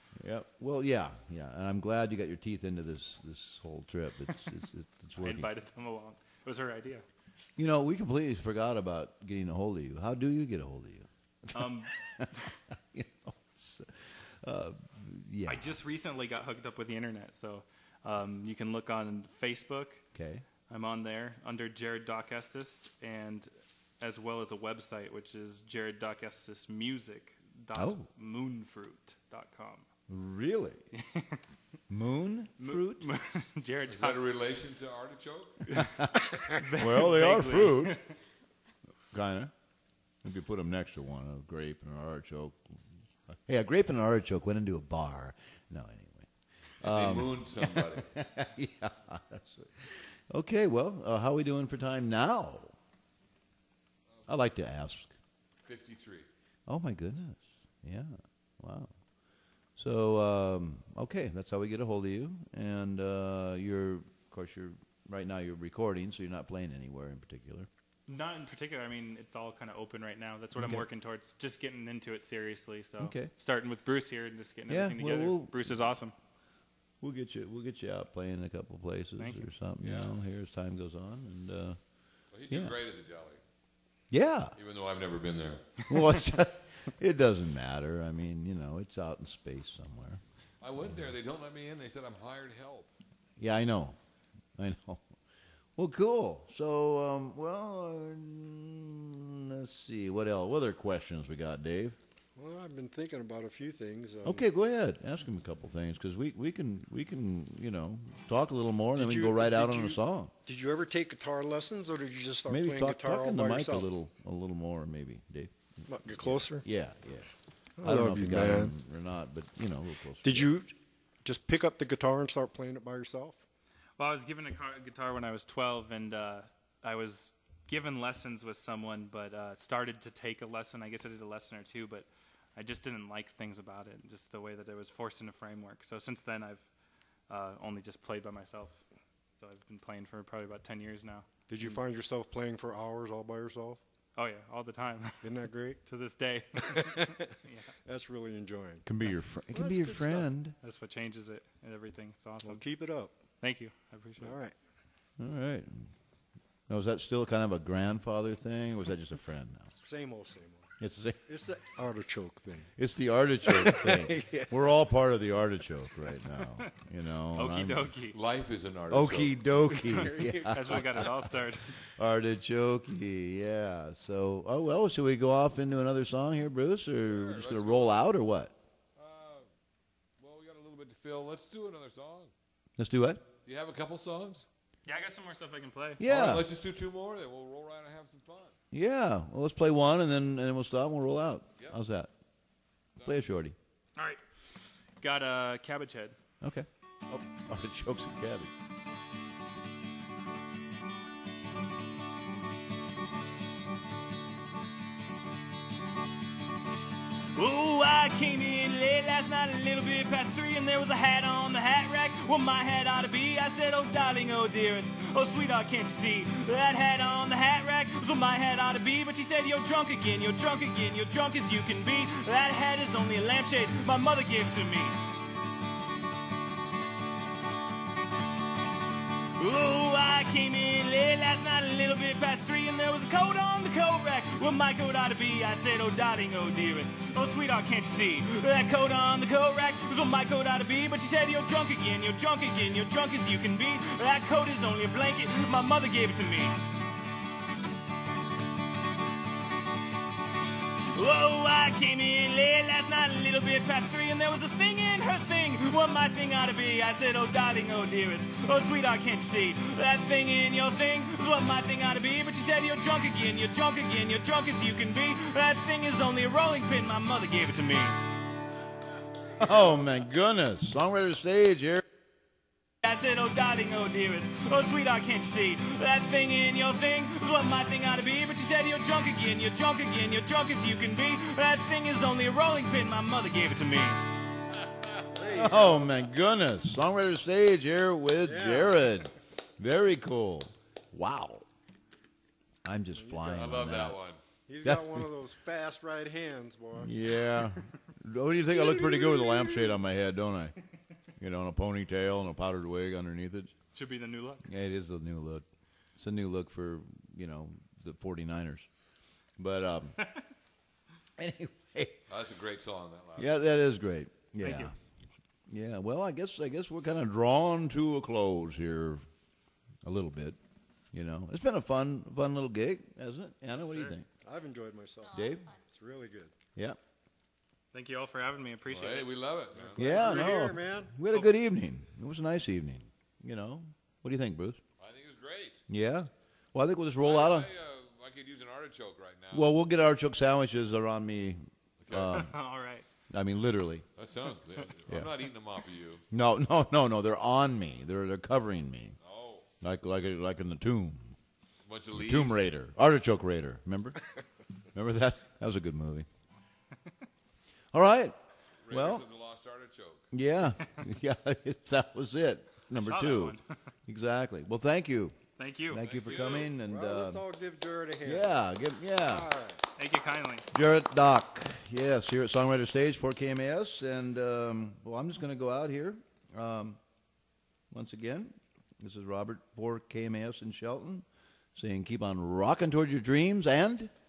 Yeah. Well, yeah, yeah. And I'm glad you got your teeth into this this whole trip. It's it's it's, it's I working. invited them along. It was her idea. You know, we completely forgot about getting a hold of you. How do you get a hold of you? Um, you know, it's, uh, yeah. I just recently got hooked up with the internet, so um, you can look on Facebook. okay. I'm on there under Jared Doc Estes, and as well as a website which is Jared Doc Estes Music Oh. moonfruit.com. Really? Moon fruit? Jared Is Doc that a relation to artichoke? well, they are fruit. Kinda. If you put them next to one, a grape and an artichoke. Hey, a grape and an artichoke went into a bar. No, anyway. And they mooned somebody. yeah. That's it. Okay, well, uh, how are we doing for time now? I'd like to ask. 53. Oh my goodness! Yeah, wow. So um, okay, that's how we get a hold of you, and uh, you're, of course, you're right now you're recording, so you're not playing anywhere in particular. Not in particular. I mean, it's all kind of open right now. That's what Okay. I'm working towards. Just getting into it seriously. So Okay. starting with Bruce here and just getting Yeah, everything together. we'll- Bruce is awesome. We'll get you. We'll get you out playing in a couple places Thank or you. something. Yeah. You know, here as time goes on, and uh, Well, he did Yeah. great at the Jolly, yeah. even though I've never been there. well, it's, it doesn't matter. I mean, you know, it's out in space somewhere. I went there. They don't let me in. They said I'm hired help. Yeah, I know. I know. Well, cool. So, um, well, uh, let's see. What else? What other questions we got, Dave? Well, I've been thinking about a few things. Um, Okay, go ahead. Ask him a couple things because we, we can we can you know talk a little more and then we you- can go right out did on a song. Did you ever take guitar lessons, or did you just start Maybe playing talk guitar talk all in the by mic yourself? a little a little more, maybe, Dave. What, Get closer. Yeah, yeah. I I don't know love if you you, got man. him or not, but you know, a little closer. Did you just pick up the guitar and start playing it by yourself? Well, I was given a car- guitar when I was 12, and uh, I was given lessons with someone, but uh, started to take a lesson. I guess I did a lesson or two, but I just didn't like things about it, just the way that it was forced into framework. So since then, I've uh, only just played by myself. So I've been playing for probably about 10 years now. Did you find yourself playing for hours all by yourself? Oh yeah, all the time Isn't that great? to this day. That's really enjoying. Can be your friend. It can Well, be your that's good stuff. friend. That's what changes it and everything. It's awesome. Well, keep it up. Thank you. I appreciate All it. right. All right. Now, is that still kind of a grandfather thing, or was that just a friend now? Same old, same old. It's the, It's the artichoke thing. it's the artichoke thing. We're all part of the artichoke right now. You know. and Okie dokie. Life is an artichoke. Okie dokie. yeah. That's what got it all started. Artichoke. Yeah. So, oh well, should we go off into another song here, Bruce, or we're just gonna go. roll out, or what? Uh, well, we got a little bit to fill. Let's do another song. Let's do what? Do you have a couple songs? Yeah, I got some more stuff I can play. Yeah. right, let's just do two more. Then we'll roll around and have some fun. Yeah. Well, let's play one, and then and then we'll stop and we'll roll out. Yep. How's that? Play a shorty. All right. Got a cabbage head. Okay. Oh, oh artichokes and cabbage. Oh, I came in late last night, a little bit past three, and there was a hat on the hat rack. Well, my hat ought to be. I said, Oh, darling, oh, dearest, oh, sweetheart, can't you see? That hat on the hat rack was what my hat ought to be. But she said, You're drunk again, you're drunk again, you're drunk as you can be. That hat is only a lampshade. My mother gave to me. Came in late last night, a little bit past three, and there was a coat on the coat rack. Well, my coat ought to be. I said, Oh, darling, oh, dearest, oh, sweetheart, can't you see? That coat on the coat rack was what my coat ought to be. But she said, You're drunk again, you're drunk again, you're drunk as you can be. That coat is only a blanket. My mother gave it to me. Oh, I came in late last night, a little bit past three, and there was a thing in her thing. What my thing ought to be. I said, Oh, darling, oh, dearest, oh, sweetheart, can't you see? That thing in your thing is what my thing ought to be. But she said, You're drunk again, you're drunk again, you're drunk as you can be. That thing is only a rolling pin. My mother gave it to me. Oh my goodness! Songwriter stage here. I said, Oh, darling, oh, dearest, oh, sweetheart, can't you see? That thing in your thing is what my thing ought to be. But she said, You're drunk again, you're drunk again, you're drunk as you can be. That thing is only a rolling pin. My mother gave it to me. Oh my goodness! Songwriter stage here with Jared. Very cool. Wow. I'm just flying. I on love that one. He's got one of those fast right hands, boy. Yeah. What do you think? I look pretty good with a lampshade on my head, don't I? You know, and a ponytail and a powdered wig underneath it. Should be the new look. Yeah, it is the new look. It's a new look for, you know, the 49ers. But um, anyway, Oh, that's a great song. That last. yeah, that is great. Yeah. Thank you. Yeah, well, I guess I guess we're kind of drawn to a close here a little bit. You know, it's been a fun fun little gig, hasn't it? Anna, what do you sir. think? I've enjoyed myself. Dave? It's really good. Yeah. Thank you all for having me. Appreciate Hey, it. we love it, man. Yeah, We're no. here, man. We had a good evening. It was a nice evening. You know, what do you think, Bruce? I think it was great. Yeah. Well, I think we'll just roll I, out I, on. uh, I could use an artichoke right now. Well, we'll get artichoke sandwiches around me. all right. I mean, literally. That sounds good. Yeah. I'm not eating them off of you. No, no, no, no. They're on me. They're they're covering me, Oh, like like like in the tomb. bunch of leaves. Tomb Raider, Artichoke Raider. Remember? Remember that? That was a good movie. All right. Raiders Well- of the Lost Artichoke. Yeah, yeah. that was it. Number saw that two. one. exactly. Well, thank you. Thank you. Thank you for you. coming. And Well, uh, let's all give Jared a hand. yeah, give, yeah. All right. Thank you kindly. Jared Doc, yes, here at Songwriter Stage for KMAS. And, um, well, I'm just going to go out here. Um, once again, this is Robert for KMAS in Shelton saying, keep on rocking toward your dreams and